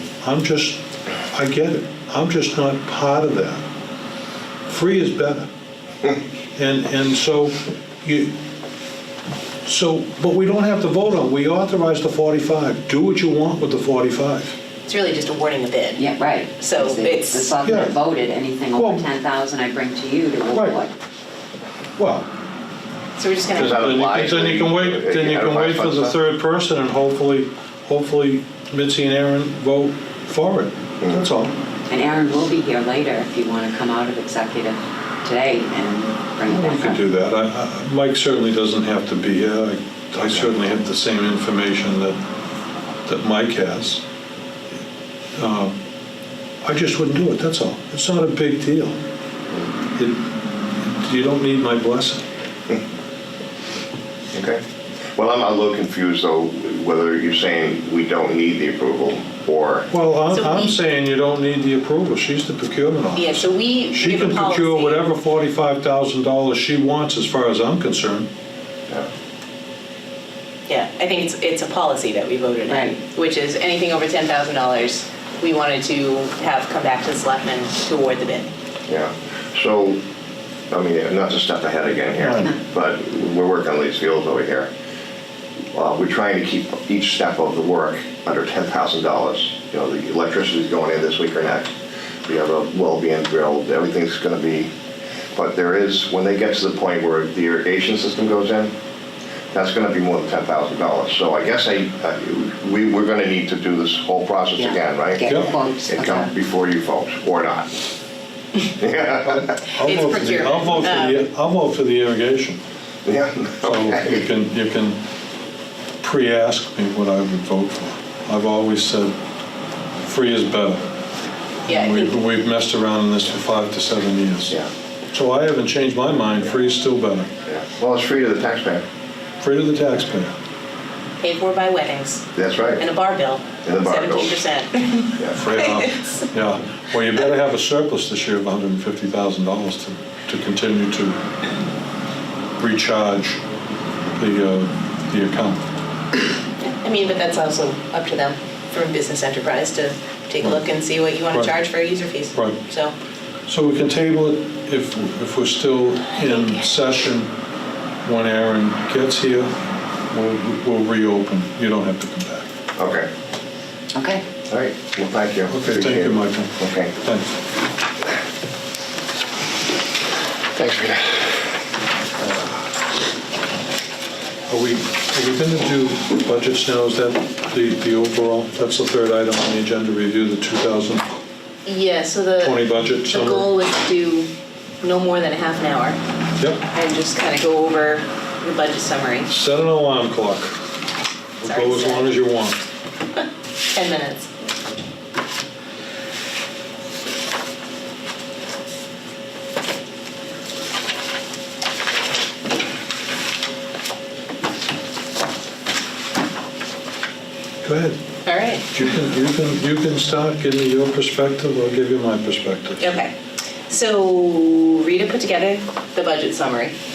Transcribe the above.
I'm just, I get it, I'm just not part of that. Free is better. And, and so you, so, but we don't have to vote on, we authorized the 45, do what you want with the 45. It's really just awarding a bid. Yeah, right. So Because it's- The selectmen Yeah. voted, anything Well- over 10,000 I bring to you to Right. award. Well, So we're just gonna. Does that then you apply can- then you can to- wait, then you can wait for the third person and hopefully, hopefully Mitzi and Aaron vote for it, that's all. And Aaron will be here later if you want to come out of executive today and bring it We back could up. do that. I- I- Mike certainly doesn't have to be here. I- I certainly have the same information that, that Mike has. Um, I just wouldn't do it, that's all. It's not a big deal. It- You don't need my blessing. Okay. Well, I'm a little confused though, whether you're saying we don't need the approval or, Well, I'm, So I'm we- saying you don't need the approval. She's the procurement Yeah, officer. so we She give a can procure policy. whatever forty-five thousand dollars she wants, as far as I'm concerned. yeah, Yeah, I think it's, it's a policy that we voted in, Right. which is anything over ten thousand dollars, we wanted to have come back to the selectmen to award the bid. yeah. So, I mean, not to step ahead again here, Right. but we're working on these fields over here. Uh, We're trying to keep each step of the work under ten thousand dollars. You know, the electricity's going in this week or next. We have a well being drilled, everything's gonna be, but there is, when they get to the point where the irrigation system goes in, that's gonna be more than ten thousand dollars. So I guess I, I- we, we're gonna need to do this whole process Yeah. again, right? Get Yep. quotes. It comes okay. before you folks, or not. Yeah, I'll It's vote for the- procurement. I'll vote for the, I'll vote for the irrigation. yeah, So you okay. can, you can pre-ask me what I would vote for. I've always said, free is better. Yeah, I And think, We've, we've messed around in this for five to seven years. Yeah, So I haven't changed my mind, free is still better. yeah. Well, it's free to the taxpayer, Free to the taxpayer. paid for by weddings that's right. and a bar bill, And a bar bill. seventeen percent. Yeah. Free enough. Yeah, well, you better have a surplus this year of hundred and fifty thousand dollars to, to continue to recharge the, uh, the account. I mean, but that's also up to them for a business enterprise to take a look and see what you wanna Right. charge for user fees. Right. So, So we can table it if, if we're still in session when Aaron gets here, we'll, we'll reopen. You don't have to come back. Okay, Okay. all right, well, thank you. Okay, thank Appreciate you, it. Michael. Okay, Thanks. thanks for that. Are we, are we going to do budgets now? Is that the, the overall? That's the third item on the agenda, review the 2020 yeah, so the. budget The summary? goal was to do no more than a half an hour Yep. and just kind of go over the budget summary, Set an alarm clock. We'll Sorry, Go as Seth. long as you want. 10 minutes. Go ahead. All right. You can, you can, you can start, give me your perspective, I'll give you my perspective. Okay. So Rita put together the budget summary.